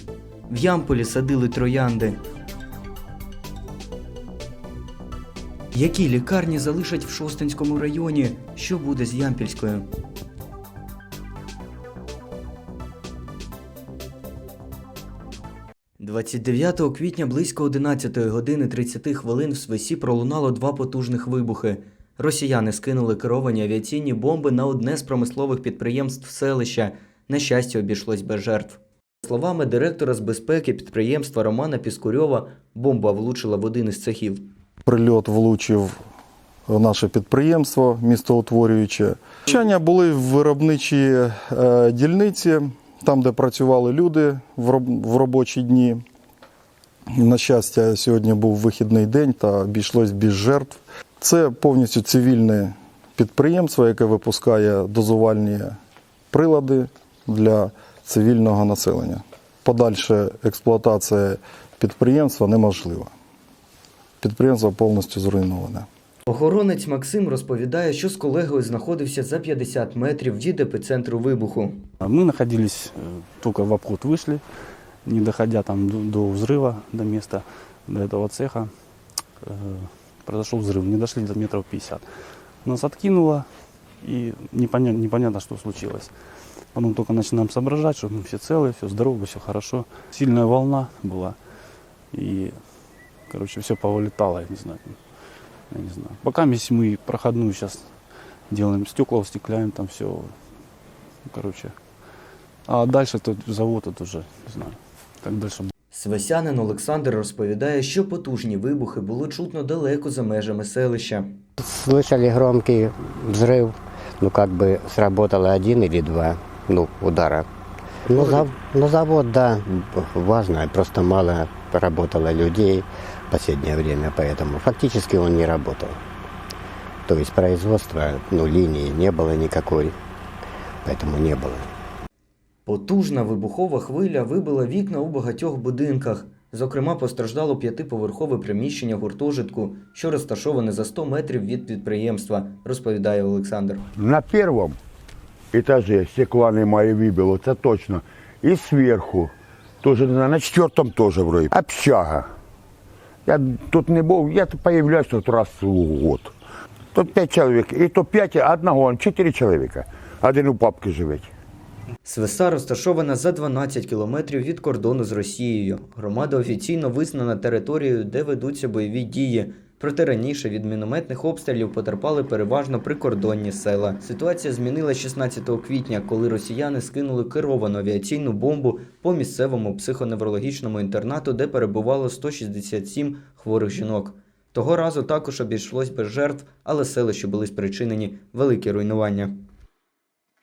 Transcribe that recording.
В Ямполі садили троянди. Які лікарні залишать в Шостинському районі? Що буде з Ямпільською? – 29 квітня близько 11 години 30 хвилин в Свисі пролунало два потужних вибухи. Росіяни скинули керовані авіаційні бомби на одне з промислових підприємств селища. На щастя, обійшлось без жертв. Словами директора з безпеки підприємства Романа Піскурьова, бомба влучила в один із цехів. Прильот влучив в наше підприємство містоутворююче. Влучання були в виробничій е, дільниці, там, де працювали люди в робочі дні. На щастя, сьогодні був вихідний день та обійшлось без жертв. Це повністю цивільне підприємство, яке випускає дозувальні прилади для цивільного населення. Подальша експлуатація підприємства неможлива. Підприємство повністю зруйноване. Охоронець Максим розповідає, що з колегою знаходився за 50 метрів від епіцентру вибуху. Ми знаходилися е, тільки в обход вийшли, не доходя там до взрива, до міста, до цього цеха. Произошел взрыв, не дошли до метров 50. Нас откинуло, и непонятно, непонятно, что случилось. Потом только начинаем соображать, что мы все целы, все здорово, все хорошо. Сильная волна была, и, короче, все повылетало, я не знаю. Я не знаю. Пока мы проходную сейчас делаем стекла, устекляем там все. Короче. А дальше тут завод, тут уже не знаю, как дальше будет. Свесянин Олександр розповідає, що потужні вибухи було чутно далеко за межами селища. Слышали громкий взрив, ну как бы сработало один или два ну, удара. Ну, зав... ну завод, да, важно, просто мало работало людей в последнее время, поэтому фактически он не работал. То есть производства, ну, линии не было никакой, поэтому не было. Потужна вибухова хвиля вибила вікна у багатьох будинках. Зокрема, постраждало п'ятиповерхове приміщення гуртожитку, що розташоване за 100 метрів від підприємства, розповідає Олександр. На первом этаже стекла немає вибило, це точно. І зверху, знаю, на четвертом теж вроде. Общага. Я тут не був, я тут появляюсь тут раз в год. Тут п'ять чоловік, і то п'ять, одного, чотири чоловіка. Один у папки живе. Свиса розташована за 12 кілометрів від кордону з Росією. Громада офіційно визнана територією, де ведуться бойові дії. Проте раніше від мінометних обстрілів потерпали переважно прикордонні села. Ситуація змінила 16 квітня, коли росіяни скинули керовану авіаційну бомбу по місцевому психоневрологічному інтернату, де перебувало 167 хворих жінок. Того разу також обійшлось без жертв, але селищу були спричинені великі руйнування.